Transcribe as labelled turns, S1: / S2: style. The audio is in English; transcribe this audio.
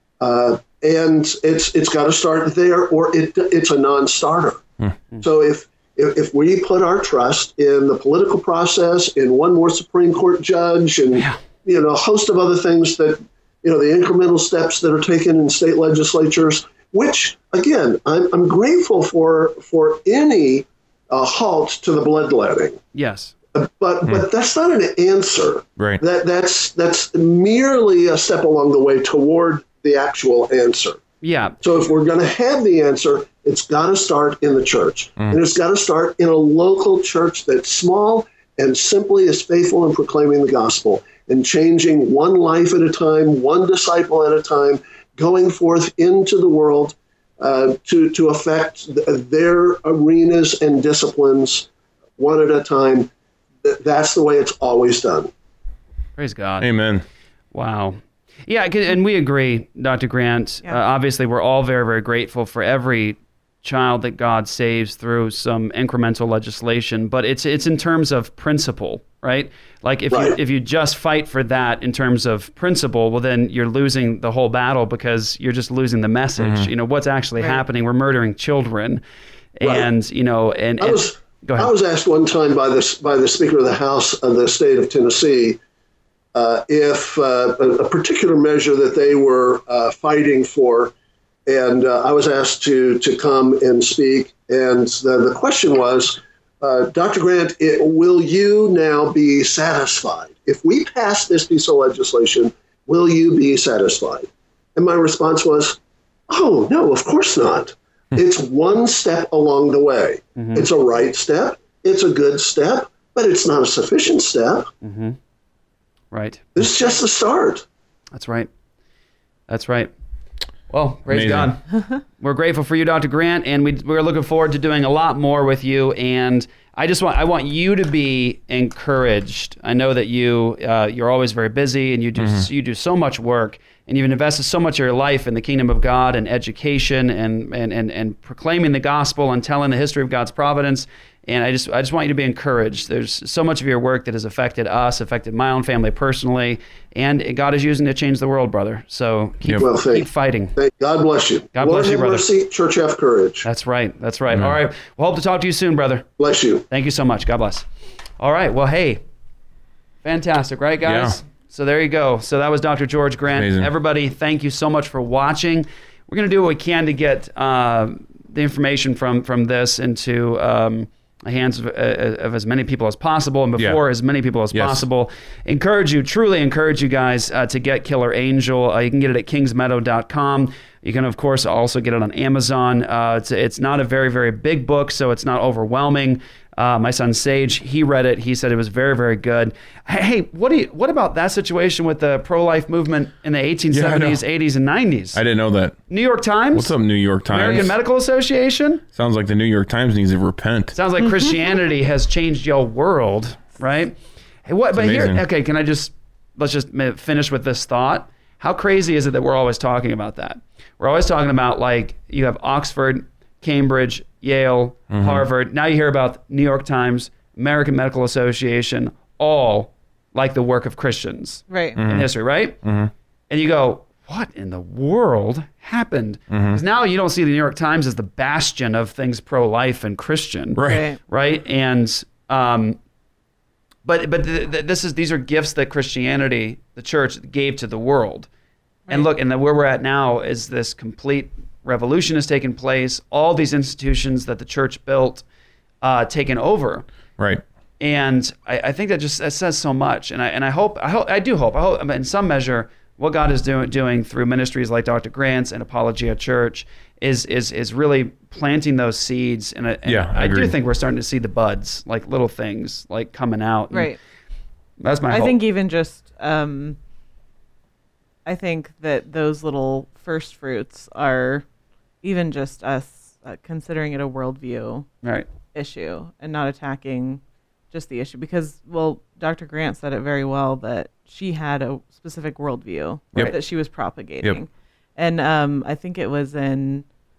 S1: Uh, and it's it's got to start there, or it, it's a non-starter. Mm-hmm. So if, if if we put our trust in the political process, in one more Supreme Court judge, and yeah. you know a host of other things that you know the incremental steps that are taken in state legislatures, which again I'm, I'm grateful for for any uh, halt to the bloodletting.
S2: Yes.
S1: But but hmm. that's not an answer.
S3: Right.
S1: That that's that's merely a step along the way toward the actual answer.
S2: Yeah.
S1: So if we're going to have the answer, it's got to start in the church, mm. and it's got to start in a local church that's small and simply is faithful in proclaiming the gospel and changing one life at a time, one disciple at a time, going forth into the world uh, to to affect their arenas and disciplines one at a time. That's the way it's always done.
S2: Praise God.
S3: Amen.
S2: Wow. Yeah, and we agree, Dr. Grant. Yeah. Uh, obviously, we're all very, very grateful for every child that God saves through some incremental legislation, but it's it's in terms of principle, right? Like if right. you if you just fight for that in terms of principle, well then you're losing the whole battle because you're just losing the message. Mm-hmm. You know what's actually right. happening. We're murdering children, right. and you know and,
S1: I was, go ahead. I was asked one time by this by the Speaker of the House of the state of Tennessee uh, if uh, a, a, particular measure that they were uh, fighting for, and uh, I was asked to to come and speak, and the, the question was, uh, Dr. Grant, it, will you now be satisfied if we pass this piece of legislation? Will you be satisfied? And my response was, Oh no, of course not. Hmm. it's one step along the way. Mm-hmm. It's a right step. It's a good step, but it's not a sufficient step.
S2: Mm-hmm. Right.
S1: This is just the start.
S2: That's right. That's right. Well, praise Amazing. God. we're grateful for you, Dr. Grant, and we, we're looking forward to doing a lot more with you. And I just want I want you to be encouraged. I know that you uh, you're always very busy and you do mm-hmm. you do so much work and you've invested so much of your life in the kingdom of God and education and, and, and, and proclaiming the gospel and telling the history of God's providence. And I just I just want you to be encouraged. There's so much of your work that has affected us, affected my own family personally, and God is using it to change the world, brother. So keep, well, keep fighting.
S1: Thank God bless you.
S2: God Lord bless you, brother.
S1: Mercy, church have courage.
S2: That's right. That's right. Mm-hmm. All right. We'll hope to talk to you soon, brother.
S1: Bless you.
S2: Thank you so much. God bless. All right. Well, hey, fantastic, right, guys? Yeah. So there you go. So that was Dr. George Grant. Amazing. Everybody, thank you so much for watching. We're going to do what we can to get uh, the information from from this into. Um, hands of, uh, of, as many people as possible and before yeah. as many people as yes. possible. Encourage you, truly encourage you guys uh, to get Killer Angel. Uh, you can get it at kingsmeadow.com. You can, of course, also get it on Amazon. Uh, it's, it's not a very, very big book, so it's not overwhelming. Uh, my son Sage, he read it. He said it was very, very good. Hey, what do you, what about that situation with the pro-life movement in the 1870s, yeah, 80s, and 90s?
S3: I didn't know that.
S2: New York Times.
S3: What's up, New York Times?
S2: American Medical Association.
S3: Sounds like the New York Times needs to repent.
S2: Sounds like Christianity has changed your world, right? Hey, what? but amazing. here, okay. Can I just let's just finish with this thought? How crazy is it that we're always talking about that? We're always talking about like you have Oxford, Cambridge, Yale, mm-hmm. Harvard. Now you hear about New York Times, American Medical Association, all like the work of Christians
S4: right.
S2: in mm-hmm. history, right?
S3: Mm-hmm.
S2: And you go, what in the world happened? Because mm-hmm. now you don't see the New York Times as the bastion of things pro-life and Christian,
S3: right?
S2: Right, and um, but but th- th- this is these are gifts that Christianity, the church, gave to the world. Right. And look, and the, where we're at now is this complete revolution has taken place, all these institutions that the church built uh, taken over.
S3: Right.
S2: And I, I think that just that says so much. And I and I hope I hope I do hope I hope in some measure what God is doing doing through ministries like Dr. Grant's and Apologia Church is is is really planting those seeds. And, I- and
S3: Yeah, I
S2: I, do think we're starting to see the buds, like little things, like coming out.
S4: Right.
S2: That's my
S4: I
S2: hope.
S4: think even just um I think that those little first fruits are even just us uh, considering it a worldview
S2: right.
S4: issue and not attacking just the issue because well Dr. Grant said it very well that she had a specific worldview
S3: Yep.
S4: that she was propagating and um I think it was in